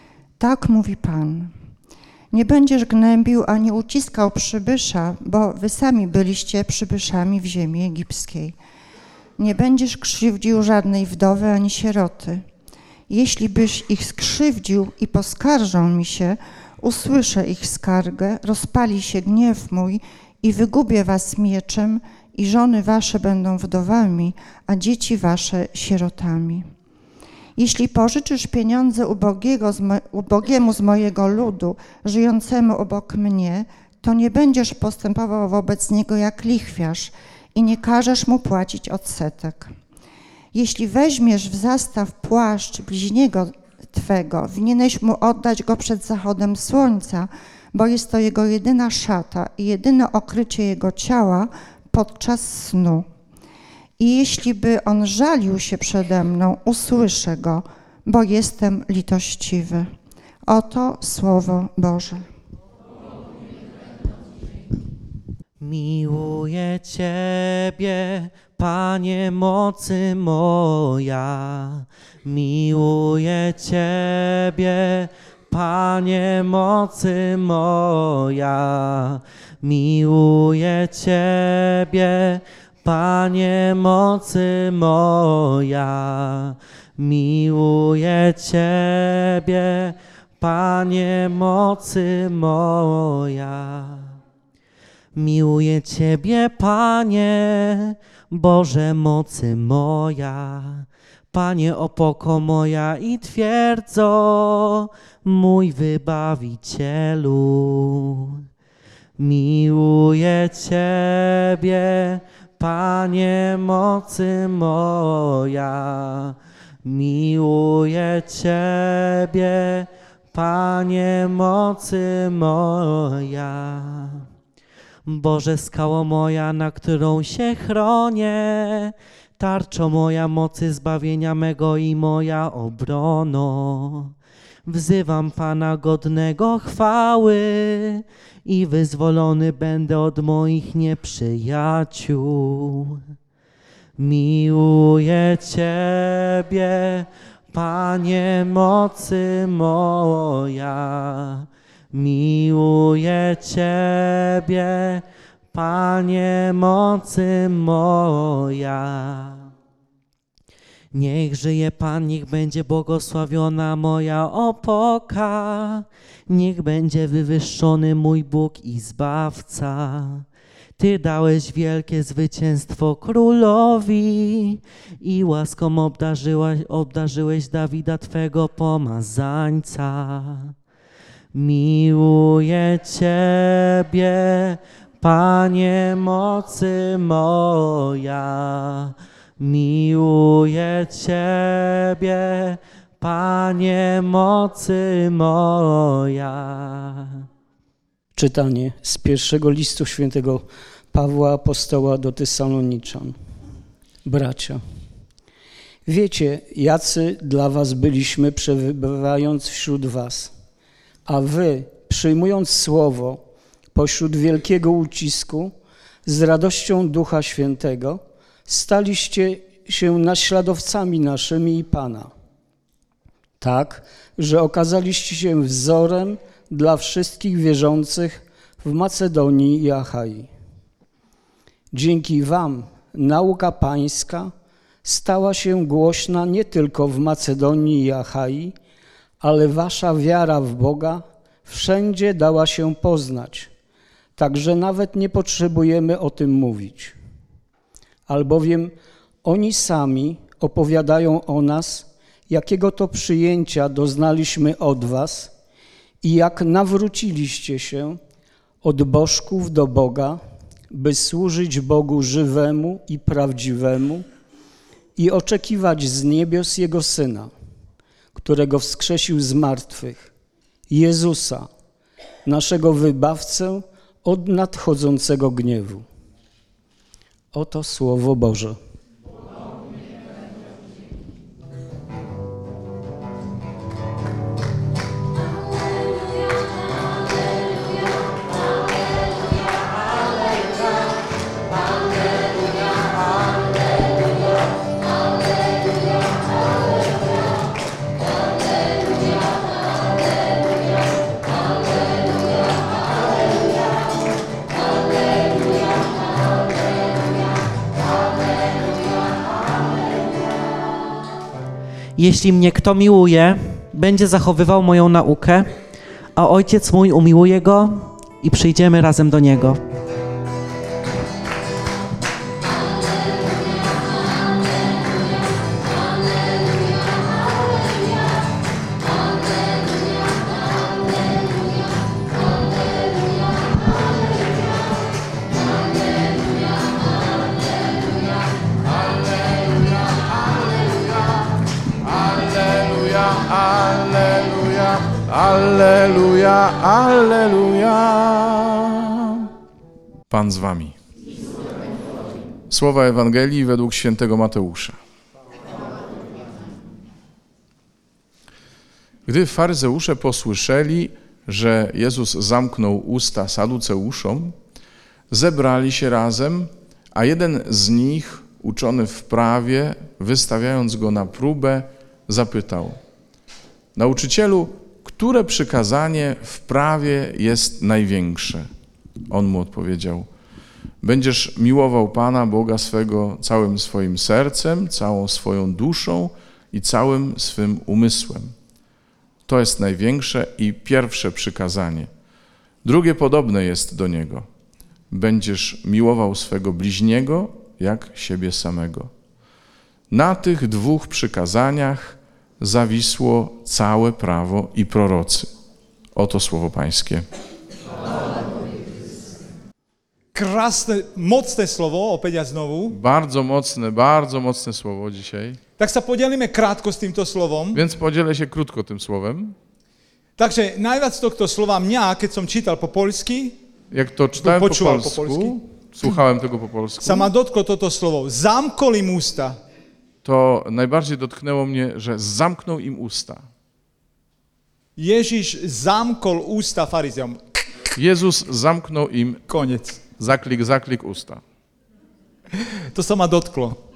Tak mówi Pan. Nie będziesz gnębił ani uciskał przybysza, bo wy sami byliście przybyszami w ziemi egipskiej. Nie będziesz krzywdził żadnej wdowy ani sieroty. Jeśli byś ich skrzywdził i poskarżą mi się, usłyszę ich skargę, rozpali się gniew mój i wygubię was mieczem, i żony wasze będą wdowami, a dzieci wasze sierotami. Jeśli pożyczysz pieniądze ubogiego z mo- ubogiemu z mojego ludu, żyjącemu obok mnie, to nie będziesz postępował wobec niego jak lichwiarz i nie każesz mu płacić odsetek. Jeśli weźmiesz w zastaw płaszcz bliźniego twego, winieneś mu oddać go przed zachodem słońca, bo jest to jego jedyna szata i jedyne okrycie jego ciała podczas snu. I jeśli by on żalił się przede mną, usłyszę go, bo jestem litościwy. Oto słowo Boże. Miłuję Ciebie, Panie mocy moja. Miłuję Ciebie, Panie mocy moja. Miłuję Ciebie, Panie mocy moja. Miłuję Ciebie, Panie mocy moja. Miłuję Ciebie, Panie, Boże mocy moja. Panie opoko moja i twierdzo, mój Wybawicielu. Miłuję Ciebie, Panie mocy moja. Miłuję Ciebie, Panie mocy moja. Boże skało moja, na którą się chronię, tarczo moja mocy zbawienia mego i moja obrono. Wzywam Pana godnego chwały i wyzwolony będę od moich nieprzyjaciół. Miłuję Ciebie, Panie mocy moja. Miłuję Ciebie, Panie mocy moja. Niech żyje Pan, niech będzie błogosławiona moja opoka, niech będzie wywyższony mój Bóg i Zbawca. Ty dałeś wielkie zwycięstwo królowi i łaską obdarzyłaś, obdarzyłeś Dawida Twego pomazańca. Miłuję Ciebie, Panie mocy moja. Miłuję Ciebie, Panie mocy moja. Czytanie z pierwszego listu świętego Pawła Apostoła do Tesaloniczan. Bracia, wiecie, jacy dla was byliśmy przebywając wśród was, a wy, przyjmując słowo pośród wielkiego ucisku, z radością Ducha Świętego, staliście się naśladowcami naszymi i Pana. Tak, że okazaliście się wzorem dla wszystkich wierzących w Macedonii i Achai. Dzięki Wam nauka Pańska stała się głośna nie tylko w Macedonii i Achai, ale Wasza wiara w Boga wszędzie dała się poznać, także nawet nie potrzebujemy o tym mówić. Albowiem oni sami opowiadają o nas, jakiego to przyjęcia doznaliśmy od Was – i jak nawróciliście się od bożków do Boga, by służyć Bogu żywemu i prawdziwemu i oczekiwać z niebios Jego Syna, którego wskrzesił z martwych, Jezusa, naszego Wybawcę od nadchodzącego gniewu. Oto Słowo Boże. Jeśli mnie kto miłuje, będzie zachowywał moją naukę, a ojciec mój umiłuje go i przyjdziemy razem do niego. Alleluja, alleluja, alleluja, alleluja. Pan z wami. Słowa Ewangelii według świętego Mateusza. Gdy faryzeusze posłyszeli, że Jezus zamknął usta saduceuszom, zebrali się razem, a jeden z nich, uczony w prawie, wystawiając go na próbę, zapytał: Nauczycielu, które przykazanie w prawie jest największe? On mu odpowiedział: Będziesz miłował Pana Boga swego całym swoim sercem, całą swoją duszą i całym swym umysłem. To jest największe i pierwsze przykazanie. Drugie podobne jest do niego. Będziesz miłował swego bliźniego jak siebie samego. Na tych dwóch przykazaniach zawisło całe prawo i prorocy. Oto słowo Pańskie. Krásne, mocné slovo, opäť a znovu. Bardzo mocne, bardzo mocne słowo dzisiaj. Tak sa podelíme krátko s týmto slovom. Więc podzielę się krótko tym słowem. Takže najviac tohto slova mňa, keď som čítal po poľsky, Jak to czytałem po Poczułam po polsku, polsku. słuchałem tego po polsku, sa ma dotklo toto slovo. Zamkol im ústa. to najbardziej dotknęło mnie, że zamknął im usta. Ježiš zamkol ústa farizeom. Jezus zamknął im Konec. zaklik, zaklik usta. To sa ma dotklo.